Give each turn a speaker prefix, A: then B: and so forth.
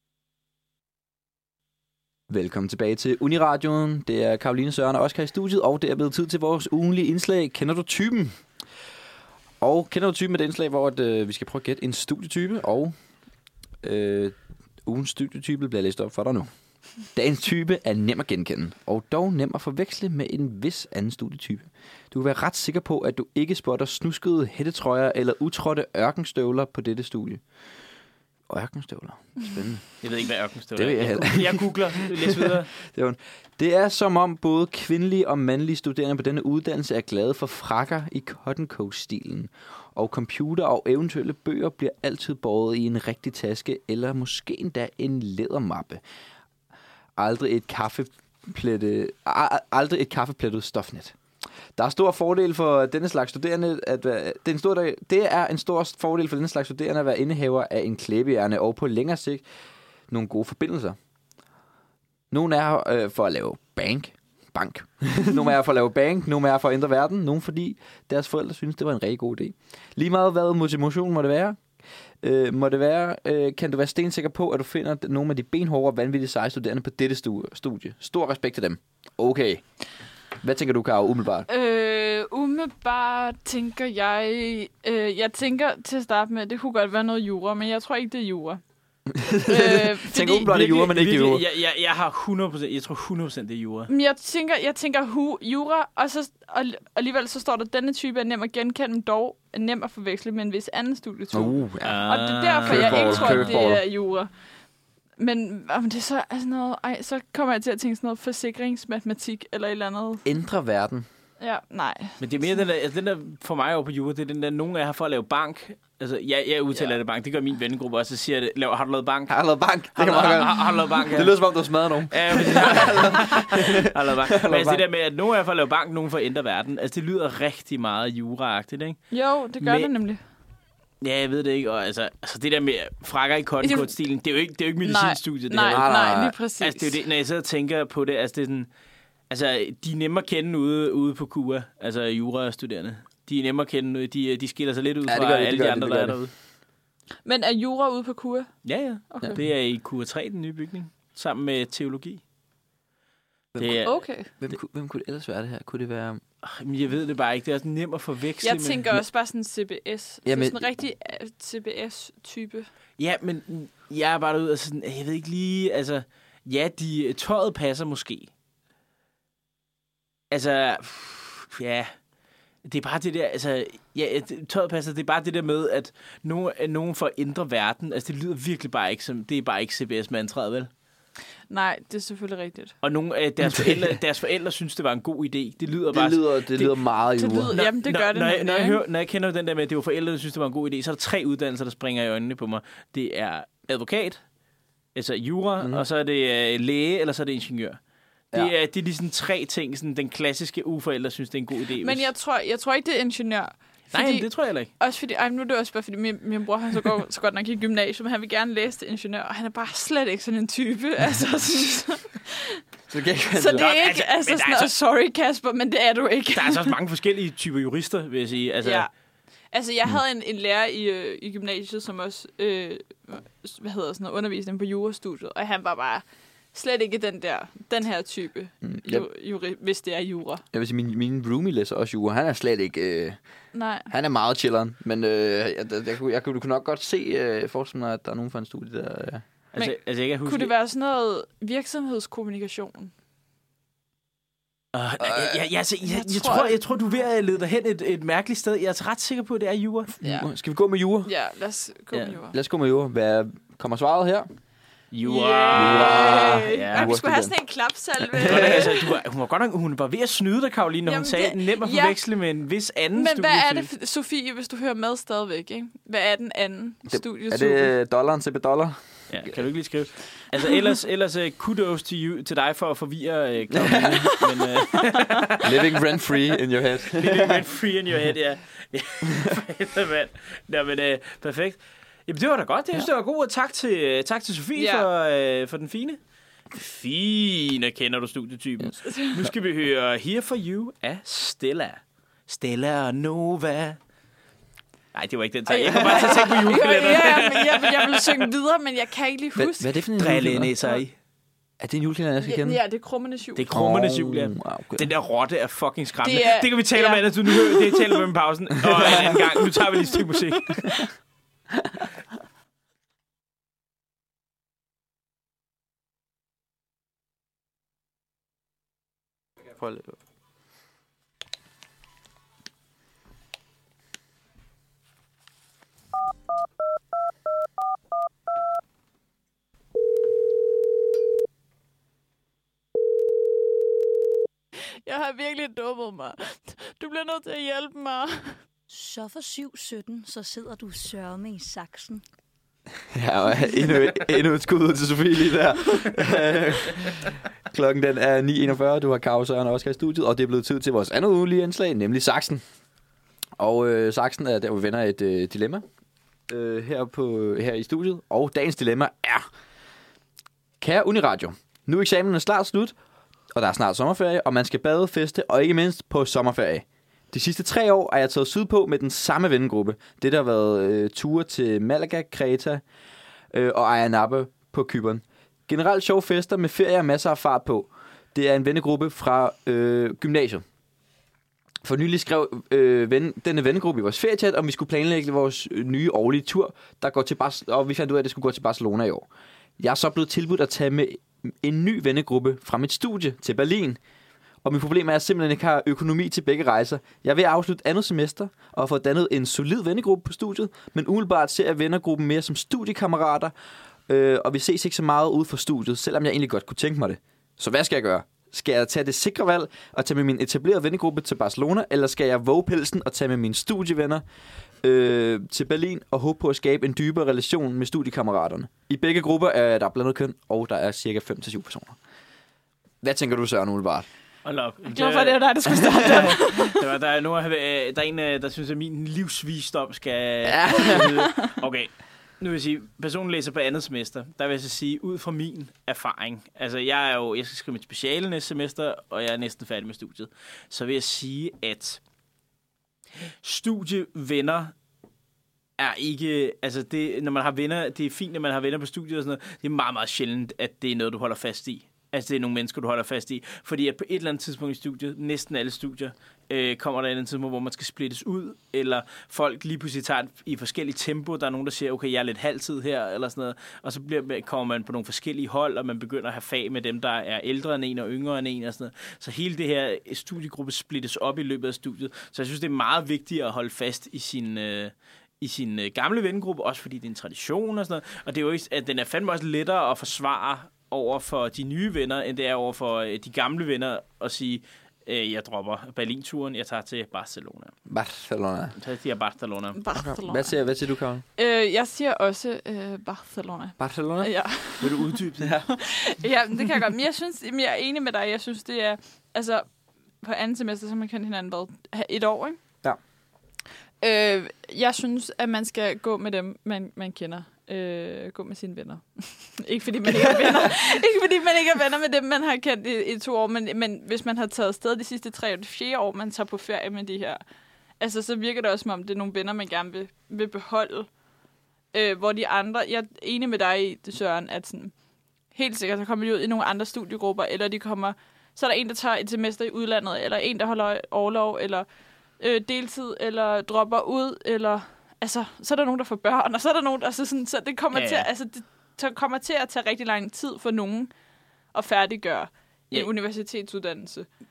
A: Velkommen tilbage til Uniradioen. Det er Karoline Søren og Oscar i studiet, og det er blevet tid til vores ugenlige indslag. Kender du typen? Og kender du typen med det indslag, hvor at, øh, vi skal prøve at gætte en studietype, og øh, ugens studietype bliver læst op for dig nu. Dagens type er nem at genkende, og dog nem at forveksle med en vis anden studietype. Du kan være ret sikker på, at du ikke spotter snuskede hættetrøjer eller utrådte ørkenstøvler på dette studie. Ørkenstøvler. Spændende.
B: Jeg ved ikke, hvad ørkenstøvler
A: Det ved jeg heller
B: ikke. Jeg googler. Læs videre.
A: Det er ondt. Det er som om både kvindelige og mandlige studerende på denne uddannelse er glade for frakker i cotton coat-stilen. Og computer og eventuelle bøger bliver altid båret i en rigtig taske, eller måske endda en lædermappe. Aldrig et kaffeplette, a- a- aldrig et kaffeplettet stofnet. Der er stor fordel for denne slags studerende at være, det, er en stor, det er en stor fordel for denne slags studerende at være indehaver af en klæbehjerne og på længere sigt nogle gode forbindelser. Nogle er her, øh, for at lave bank. Bank. nogle er her for at lave bank, nogle er her for at ændre verden, nogle fordi deres forældre synes, det var en rigtig god idé. Lige meget hvad motivation må det være, øh, må det være øh, kan du være stensikker på, at du finder d- nogle af de benhårde og vanvittige seje studerende på dette stu- studie. Stor respekt til dem. Okay. Hvad tænker du, Karo, umiddelbart?
C: Øh, umiddelbart tænker jeg... Øh, jeg tænker til at starte med, det kunne godt være noget jura, men jeg tror ikke, det er jura. øh,
A: Tænk åbenbart, det er jura, men ikke jura.
B: Virkelig, jeg, jeg, jeg har 100%, jeg tror 100% det er jura.
C: Men jeg tænker, jeg tænker hu, jura, og, så, og alligevel så står der, denne type er nem at genkende, men dog er nem at forveksle med en vis anden studietype. Uh,
A: Uh, ja.
B: Ah.
C: og det er derfor, jeg ikke
A: Curveball,
C: tror, at
A: curveball.
C: det er jura. Men om det er så altså noget, ej, så kommer jeg til at tænke sådan noget forsikringsmatematik eller et eller andet.
A: Ændre verden.
C: Ja, nej.
B: Men det er mere den der, altså den der for mig over på jura, det er den der, nogen af jer har for at lave bank. Altså, jeg, jeg udtaler
A: Ja.
B: det bank, det gør min vennegruppe også, så siger jeg det, lav, har du lavet bank?
A: Har du lavet bank? Det
B: Har
A: kan
B: du,
A: man
B: har,
A: godt.
B: har, har du lavet bank?
A: Det lyder som om, du har smadret nogen.
B: Ja, men det har lavet bank. Men altså, det
A: bank.
B: der med, at nogen af jer får lavet bank, nogen får ændre verden, altså det lyder rigtig meget juraagtigt, ikke?
C: Jo, det gør
B: Men-
C: men, det nemlig.
B: Ja, jeg ved det ikke, og altså, altså det der med frakker i cotton stilen det er jo ikke, det er jo ikke medicinstudiet, det
C: nej,
B: her.
A: Nej,
C: nej,
A: nej,
C: nej,
A: nej.
C: lige præcis.
B: Altså, det er jo det, når jeg sidder og tænker på det, altså, det er sådan, altså, de er nemme at kende ude, ude på Cuba, altså jurastuderende. De er nemme at kende, de, de skiller sig lidt ud
A: Ja, det
B: fra
A: gør de, det
B: alle
A: gør
B: de
A: de,
B: andre,
A: det
B: der er
A: gør de.
B: derude.
C: Men er jura ude på kur?
B: Ja, ja.
C: Okay.
B: Det er i Cuba 3, den nye bygning, sammen med teologi.
A: Hvem,
B: Det er,
C: Okay.
A: hvem, kunne- hvem kunne det ellers være det her? Kunne det være...
B: Jamen, Jeg ved det bare ikke, det er sådan nemt at forveksle.
C: Jeg
B: med-
C: tænker også bare sådan CBS.
A: Jamen-
C: Jamen, så sådan en rigtig øh, CBS-type.
B: Ja, men jeg er bare derude, altså, sådan, jeg ved ikke lige, altså, ja, de, tøjet passer måske. Altså, pff, ja, det er bare det der, altså, ja, det- tøjet passer, det er bare det der med, at nogen, at nogen får ændre verden, altså, det lyder virkelig bare ikke som, det er bare ikke CBS-mantraet, vel?
C: Nej, det er selvfølgelig rigtigt.
B: Og nogle af deres forældre, deres forældre synes, det var en god idé. Det lyder bare
A: Det lyder, det, lyder meget
C: Det
A: jura.
C: lyder, jamen, det
B: når,
C: gør det
B: når, jeg,
C: nemlig,
B: når, jeg
C: ikke?
B: hører, når jeg kender den der med, at det var forældre, der synes, det var en god idé, så er der tre uddannelser, der springer i øjnene på mig. Det er advokat, altså jura,
C: Mhm.
B: mm. og så er det øh, læge, eller så er det ingeniør. Det,
A: Ja.
B: er, det er de sådan tre ting, sådan den klassiske uforældre synes, det er en god idé.
C: Men jeg tror, jeg tror ikke, det er ingeniør.
B: Nej,
C: fordi-
B: men det tror jeg heller ikke.
C: Også fordi, ej, nu er det også bare fordi, min, min bror, han så, går, så godt nok i gymnasiet, men han vil gerne læse til ingeniør, og han er bare slet ikke sådan en type. Altså, så,
A: Så, kan jeg,
C: så det
B: Nå,
C: er
B: men altså,
C: ikke, altså,
B: men der
C: sådan
B: er
C: noget, sorry Kasper, men det er du ikke.
B: Der er så også mange forskellige typer jurister, vil jeg sige. Altså,
C: Ja. Altså, jeg havde en, en lærer i, øh, i gymnasiet, som også, øh, hvad hedder sådan noget, undervisning på jurastudiet, og han var bare slet ikke den der, den her type, mm,
A: jeg-
C: ju, juri, hvis det er jura.
A: jeg vil sige, min, min roomie læser også jura. Han er slet ikke... Øh,
C: Nej.
A: han er meget chilleren. Men øh, jeg, jeg, jeg, kunne- jeg, kunne nok godt se øh, forskellen, at der er nogen fra en studie, der... Øh,
B: altså, altså, jeg kan huske...
C: Kunne det være sådan noget virksomhedskommunikation?
B: Uh, jeg, jeg, jeg, jeg, jeg, jeg, jeg,
C: tror-
B: tror, jeg tror, du er ved at lede dig hen et, et mærkeligt sted. Jeg er ret sikker på, at det er jura.
C: Ja.
A: Skal vi gå med jura?
C: Ja, lad os gå
B: Ja.
C: med jura.
A: Lad os gå med jura. Hvad kommer svaret her?
B: Jura.
C: Yay!
B: Ja.
C: Ej, vi skulle have sådan en klapsalve.
B: Godt nok, altså, du var, hun var godt nok, hun var ved at snyde dig, Karoline, når hun
C: Jamen,
B: sagde,
C: det-
B: det, nem at
C: ja.
B: forveksle med en vis anden
C: Men hvad er
B: studietype.
C: det, Sofie, hvis du hører med stadigvæk, ikke? Hvad er den anden
A: Er
C: studietype?
A: det øh, dollaren til dollar?
B: Ja, kan du ikke lige skrive? Altså, ellers, ellers uh, kudos til, you, til dig for at forvirre uh, Karoline, men uh,
A: Living rent free in your head.
B: det er jo free in your head, ja. Ja, for helvede, mand. Nå, men uh, perfekt. Jamen, det var da godt. Jeg synes, det var godt, og tak til, øh, tak til Sofie
C: Ja.
B: for, uh, for den fine. Fine kender du studietypen. Nu skal vi høre Here For You af Stella. Stella og Nova. Nej, det var ikke den sang. Jeg kom bare til at tænke på
C: Jo, ja,
B: julekalenderen.
C: ja, men jeg, jeg ville synge videre, men jeg kan ikke lige huske.
A: er det for en
B: Drille næser i.
A: Er det en julekalender, jeg skal kende?
C: Ja, det er krummernes jul.
B: Det er krummernes jul, ja.
A: Okay.
B: Den der rotte er fucking skræmmende.
C: Det
B: Det,
C: er-
B: er, det kan vi tale om
C: ja.
B: andet. Du nu hører det taler vi om i pausen. Og en anden gang. Nu tager vi lige et stykke musik.
A: Prøv lidt.
C: Jeg har virkelig dummet mig. Du bliver nødt til at hjælpe mig.
D: Så for 7-17, så sidder du sørme i saksen.
A: Ja, og endnu, endnu et skud ud til Sofie lige der. Øh, Klokken den er 9.41. Du har Karo Søren og Oscar i studiet, og det er blevet tid til vores andet ugenlige indslag, nemlig Saxen. Og øh, Saxen er der, hvor vi vender et øh, dilemma øh, her, på, her i studiet. Og dagens dilemma er... Kære Uniradio, nu er eksamen er snart slut, og der er snart sommerferie, og man skal bade, feste og ikke mindst på sommerferie. De sidste tre år er jeg taget sydpå med den samme vennegruppe. Det der har været øh, ture til Malaga, Kreta, øh, og Ayia Napa på Kyberen. Generelt sjove fester med ferie og masser af fart på. Det er en vennegruppe fra øh, gymnasiet. For nylig skrev øh, ven, denne vennegruppe i vores feriechat, om vi skulle planlægge vores øh, nye årlige tur, der går til Bar- og vi fandt ud af, at det skulle gå til Barcelona i år. Jeg er så blevet tilbudt at tage med en ny vennegruppe fra mit studie til Berlin. Og mit problem er, at jeg simpelthen ikke har økonomi til begge rejser. Jeg vil afslutte andet semester og har fået dannet en solid vennegruppe på studiet, men umiddelbart ser jeg vennegruppen mere som studiekammerater, øh, og vi ses ikke så meget ude for studiet, selvom jeg egentlig godt kunne tænke mig det. Så hvad skal jeg gøre? Skal jeg tage det sikre valg og tage med min etablerede vennegruppe til Barcelona, eller skal jeg våge pelsen og tage med mine studievenner øh, til Berlin og håbe på at skabe en dybere relation med studiekammeraterne? I begge grupper er der blandet køn, og der er cirka 5-7 personer. Hvad tænker du, Søren, umiddelbart?
B: Hold op. Det,
C: Hvorfor det var dig, der skulle starte der?
B: der, var- der, er nogen, øh, der er en, øh, der synes, at min livsvisdom skal...
A: Ja.
B: okay. Nu vil jeg sige, personen læser på andet semester. Der vil jeg så sige, ud fra min erfaring. Altså, jeg er jo... Jeg skal skrive mit speciale næste semester, og jeg er næsten færdig med studiet. Så vil jeg sige, at studievenner er ikke... Altså, det, når man har venner... Det er fint, at man har venner på studiet og sådan noget. Det er meget, meget sjældent, at det er noget, du holder fast i. Altså, det er nogle mennesker, du holder fast i. Fordi at på et eller andet tidspunkt i studiet, næsten alle studier, øh, kommer der et eller andet tidspunkt, hvor man skal splittes ud, eller folk lige pludselig tager det i forskellige tempo. Der er nogen, der siger, okay, jeg er lidt halvtid her, eller sådan noget. Og så bliver, kommer man på nogle forskellige hold, og man begynder at have fag med dem, der er ældre end en og yngre end en, og sådan noget. Så hele det her øh, studiegruppe splittes op i løbet af studiet. Så jeg synes, det er meget vigtigt at holde fast i sin... Øh, i sin øh, gamle vennegruppe, også fordi det er en tradition og sådan noget. Og det er jo ikke, at den er fandme også lettere at forsvare over for de nye venner, end det er over for øh, de gamle venner at sige, øh, jeg dropper Berlin-turen, jeg tager til Barcelona.
A: Barcelona.
B: Så jeg siger Barcelona.
C: Barcelona.
A: Hvad siger, hvad siger du, Karin?
C: Øh, jeg siger også øh, Barcelona.
A: Barcelona?
C: Ja.
B: Vil du uddybe det?
C: ja, men det kan jeg godt. Men jeg, synes, men jeg er enig med dig. Jeg synes, det er... Altså, på andet semester, så har man kendt hinanden hvad? Et år, ikke?
A: Ja.
C: Øh, jeg synes, at man skal gå med dem, man, man kender. Øh, gå med sine venner. ikke, fordi man ikke er venner. ikke fordi man ikke er venner med dem, man har kendt i, i to år. Men, men hvis man har taget afsted de sidste tre eller fire år, man tager på ferie med de her... Altså, så virker det også, som om det er nogle venner, man gerne vil, vil beholde. Øh, hvor de andre... Jeg er enig med dig, i det, Søren, at sådan, helt sikkert, så kommer de ud i nogle andre studiegrupper, eller de kommer, så er der en, der tager et semester i udlandet, eller en, der holder overlov, eller øh, deltid, eller dropper ud, eller altså, så er der nogen, der får børn, og så er der nogen, der, altså sådan, så det kommer,
B: Ja,
C: ja,
B: ja.
C: ja. Til, at- altså, det t- kommer til at tage rigtig lang tid for nogen at færdiggøre
B: Ja.
C: en universitetsuddannelse.